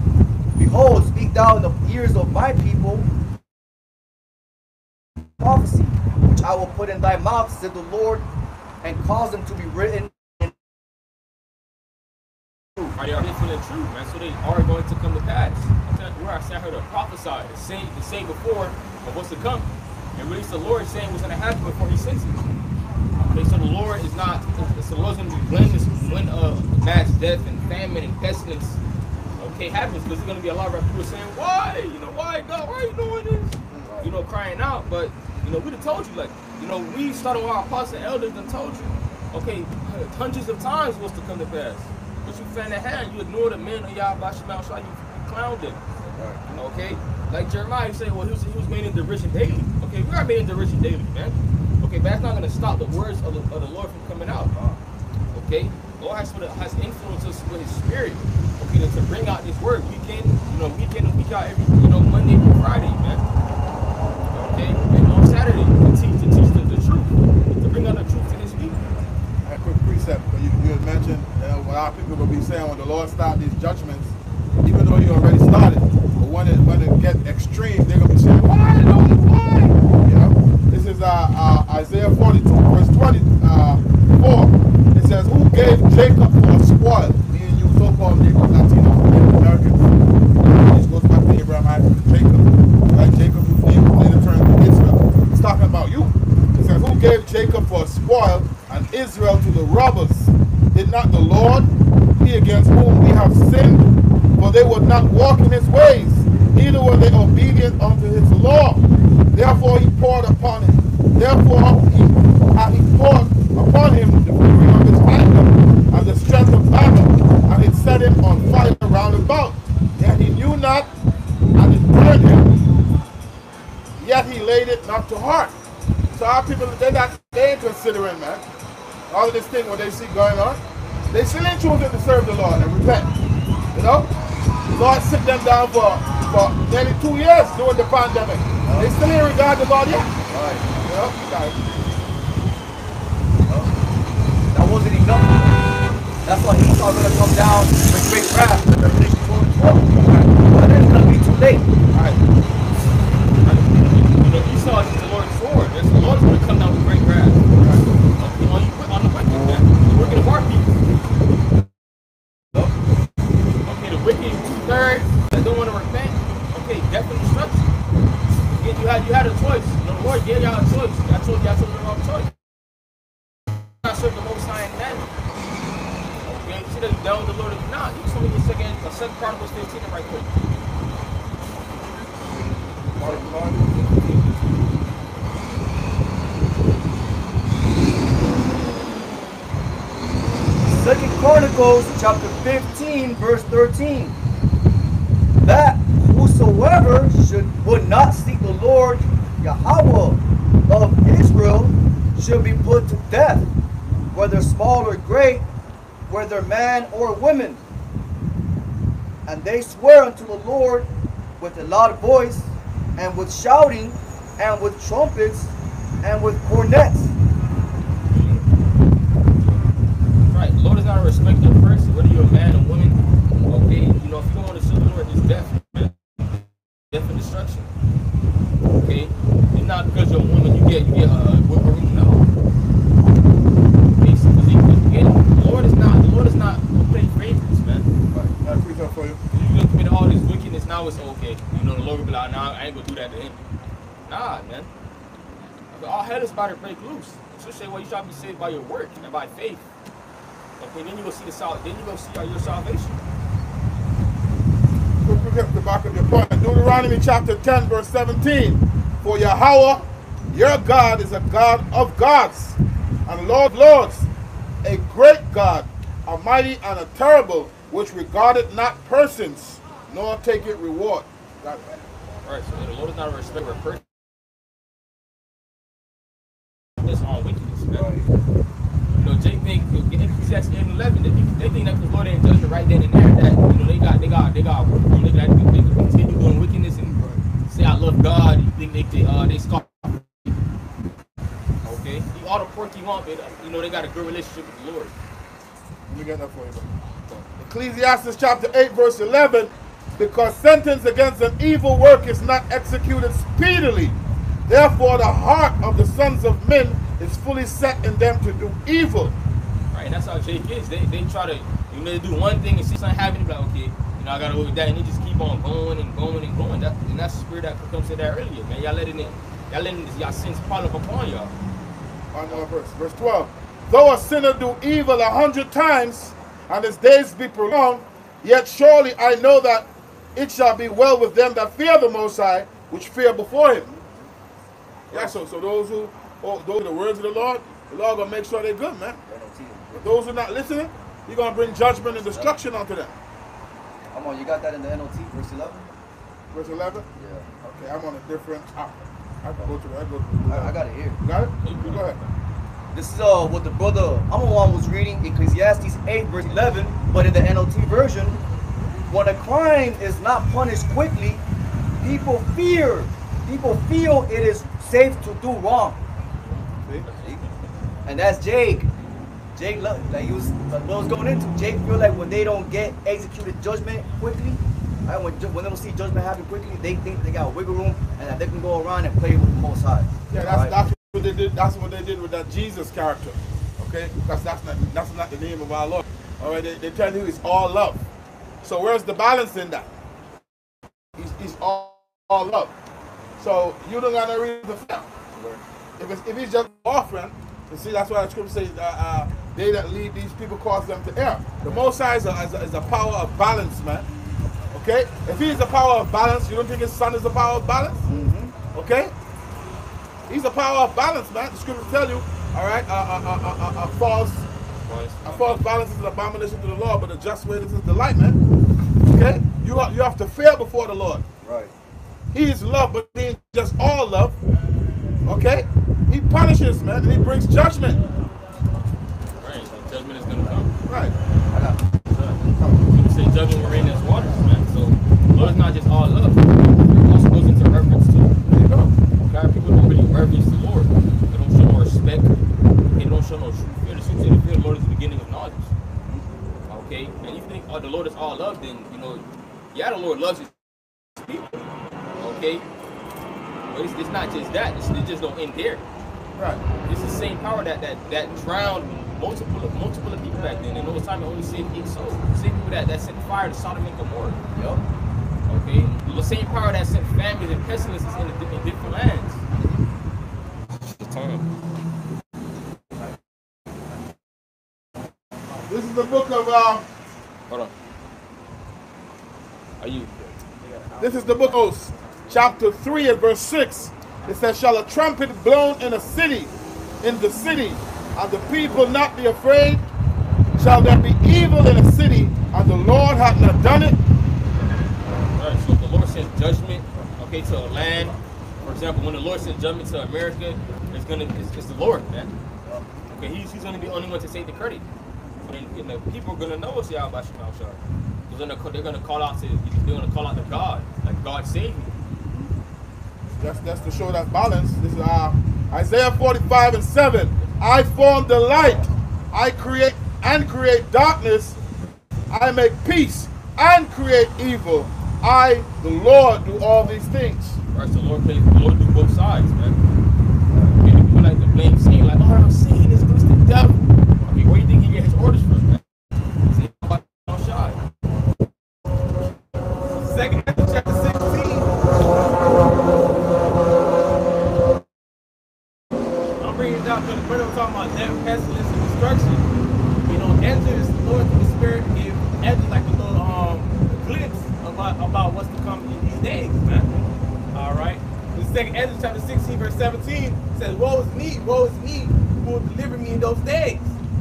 Behold, speak thou in the ears of my people prophecy, which I will put in thy mouth, said the Lord, cause them to be written Are they already feeling true, man? So they are going to come to pass. Where I sat her to prophesy, to say before of what's to come. And release the Lord saying what's going to happen before he sends it. Okay, so the Lord is not, so the Lord's going to be blameless when uh, mass death and famine and pestilence, okay, happens. Because there's going to be a lot of people saying, why? You know, why, God, why are you doing this? You know, crying out. But, you know, we'd have told you, like, you know, we started with our apostles and elders and told you, okay, hundreds of times what's to come to pass. But you fan hand, you ignore the men of Yahweh Shemel Shah, you, you clowned them. Okay? Like Jeremiah said, well, he was, he was made in derision daily. Okay, we are made in derision daily, man. Okay, but that's not going to stop the words of the, of the Lord from coming out. Okay? The Lord has, has influenced us with his spirit. Okay, to, to bring out this word weekend, you know, weekend and week out every, you know, Monday through Friday, man. Okay? Saturday, to teach, to teach the, the truth. To bring out the truth to his people. A quick precept, but you, you had mentioned uh, what our people will be saying when the Lord start these judgments, even though He already started, but when it when it get extreme, they're gonna be saying, "Why, why?" You know, this is uh, uh, Isaiah 42, verse 24. It says, "Who gave Jacob for a spoil?" Me and you, so-called Negro Latinos, Native Americans. This goes back to Abraham, Isaac, and Jacob. Right? Jacob, whose name later turned to Israel. It's talking about you. It says, Who gave Jacob for a spoil and Israel to the robbers? Did not the Lord, he against whom we have sinned? For they would not walk in his ways, neither were they obedient unto his law. Therefore he poured upon him. Therefore he, uh, he poured upon him the fury of his anger and the strength of battle, and it set him on fire round about. Yet he knew not, and it burned him yet he laid it not to heart. So our people, they're not, they ain't considering, man. All of this thing, what they see going on, they still ain't choosing to serve the Lord and repent. You know? The Lord sit them down for, for nearly two years during the pandemic. They still ain't regard the Lord yet. Right. You know? Guys, That wasn't enough. That's why Esau gonna come down with great wrath. Revelation 12. But it's gonna be too late. Alright. You know, Esau is the Lord's sword. That's the Lord's going to come down with great wrath. Okay, on, you, on the wicked, man. The wicked of our people. Okay, the wicked two-thirds that don't want to repent. Okay, death and destruction. You, you had you had a choice. You know, the Lord gave y'all a choice. I told you I told you the wrong choice. that he's down with the Lord. Nah, you just want me to second, uh, second Chronicles 15 right quick. Second Chronicles chapter 15, verse 13. That whosoever should would not seek the Lord Yahweh of Israel should be put to death, whether great, whether man or woman. And they swear unto the Lord with a loud voice, and with shouting, and with trumpets, and with cornets. Right. Lord is not a respecter of person, whether you're a man or woman. Okay. You know, if you don't want to serve the Lord, it's death, man. Death and destruction. Okay. It's not because you're a woman you get you get uh whipping no. Basically, again, the Lord is not the Lord is not playing favorites, man. Right. I'll read that for you. You look at all this wickedness, now it's okay. You know, the Lord will be like, nah, I ain't gonna do that to him. Nah, man. All hell is about to break loose. So say, well, you shall be saved by your work and by faith. Okay, then you will see the sal- then you will see your salvation. Don't forget the back of your point. Deuteronomy chapter 10, verse 17. For Yahweh, your God, is a God of gods, and Lord lords, a great God, a mighty and a terrible, which regardeth not persons, nor taketh reward. Got it. Reward. Right, so the Lord is not a respecter of person. It's all wickedness, man. You know, Jake think in Ecclesiastes 8 and 11, they think, they think that the Lord ain't judging right then and there. That you know they got they got they got work from. They got they continue doing wickedness and say I love God. You think they they uh they scoff. Okay, eat all the pork you want, but uh, you know they got a good relationship with the Lord. Let me get that for you. bro. Ecclesiastes chapter 8, verse 11. Because sentence against an evil work is not executed speedily. Therefore, the heart of the sons of men is fully set in them to do evil. Right, and that's how Jake is. They they try to you know they do one thing and see something happen, like, okay, you know, I gotta work with that, and they just keep on going and going and going. That and that's the spirit that comes to that earlier, man. Y'all letting it, y'all letting y'all sins pile up upon y'all. One more verse. Verse 12. Though a sinner do evil a hundred times, and his days be prolonged, yet surely I know that it shall be well with them that fear the Most High, which fear before him. Yeah, so, so those who, oh, those are the words of the Lord, the Lord gonna make sure they're good, man. But those who are not listening, He's gonna bring judgment and destruction onto them. Come on, you got that in the NLT, verse 11? Verse 11. Yeah. Okay, I'm on a different. I, I can go to the. I go to. I, I got it here. You got it? You go ahead. This is uh, what the brother Amawan was reading Ecclesiastes 8 verse 11, but in the NLT version, when a crime is not punished quickly, people fear, people feel it is safe to do wrong. See? And that's Jake. Jake, lo- like he was, like what was going into. Jake feel like when they don't get executed judgment quickly, right, when, when they don't see judgment happen quickly, they think they got wiggle room and that they can go around and play with the Most High. Yeah, that's, Right? that's what they did. That's what they did with that Jesus character. Okay, because that's not that's not the name of our Lord. All right, they, they tell you it's all love. So where's the balance in that? He's, he's all, all love. So you don't got no reason to fear. If it's if he's just offering, you see that's why the scripture says, uh, uh, "They that lead these people cause them to err. The Most High is a, is a, is a power of balance, man. Okay, if he's the power of balance, you don't think his son is the power of balance? Okay, he's a power of balance, man. The scriptures tell you, all right, a, a, a, a false a false violence is an abomination to the Lord, but a just way is delight, man. Okay, you ha- you have to fear before the Lord. Right. He is love, but he ain't just all love. Okay? He punishes, man, and he brings judgment. Right, so judgment is gonna come. Right. I got You say judgment will reign as waters, man. So Lord is not just all love. It also goes into reverence too. There you go. Okay, people don't really reverence the Lord. They don't show no respect. They don't show no true The scripture the fear of the Lord is the beginning of knowledge. Okay, and you think oh the Lord is all love, then you know, yeah, the Lord loves his people. Okay, but it's, it's not just that. It's, it just don't end there. Right. It's the same power that that that drowned multiple multiple of people back then. And over time, it only saved eight souls. Same people that that sent fire to Sodom and Gomorrah. Yup. Okay, the same power that sent famines and pestilences in, the, in different lands. The time. This is the book of uh, Hold on. Are you? This is the book of chapter 3 and verse 6. It says, Shall a trumpet blown in a city, in the city, and the people not be afraid? Shall there be evil in a city, and the Lord hath not done it? Right, so if the Lord sends judgment, okay, to a land, for example, when the Lord sends judgment to America, it's gonna it's, it's the Lord, man. Okay, he's, he's gonna be the only one to take the credit. And, and the people are gonna know it's Yahweh Shema Shai. Because they're gonna, they're gonna call out to they're gonna call out to God, like God save me. That's, that's to show that balance. This is uh, Isaiah 45 and 7. I form the light. I create and create darkness. I make peace and create evil. I, the Lord, do all these things. Right, so the Lord plays the Lord do both sides, man. People like to blame Satan, like, oh, I'm saying this goes to the devil. Okay, where do you think he get his orders from, man? See, Yahweh Shema Shai. Second Ezra chapter 16. I'm bringing it down because the brother was talking about death, pestilence, and destruction. You know, Ezra is the Lord through the Spirit gave Ezra like a little um glimpse about, about what's to come in these days, man. All right. The second Ezra chapter 16, verse 17 says, Woe is me, woe is me, who will deliver me in those days.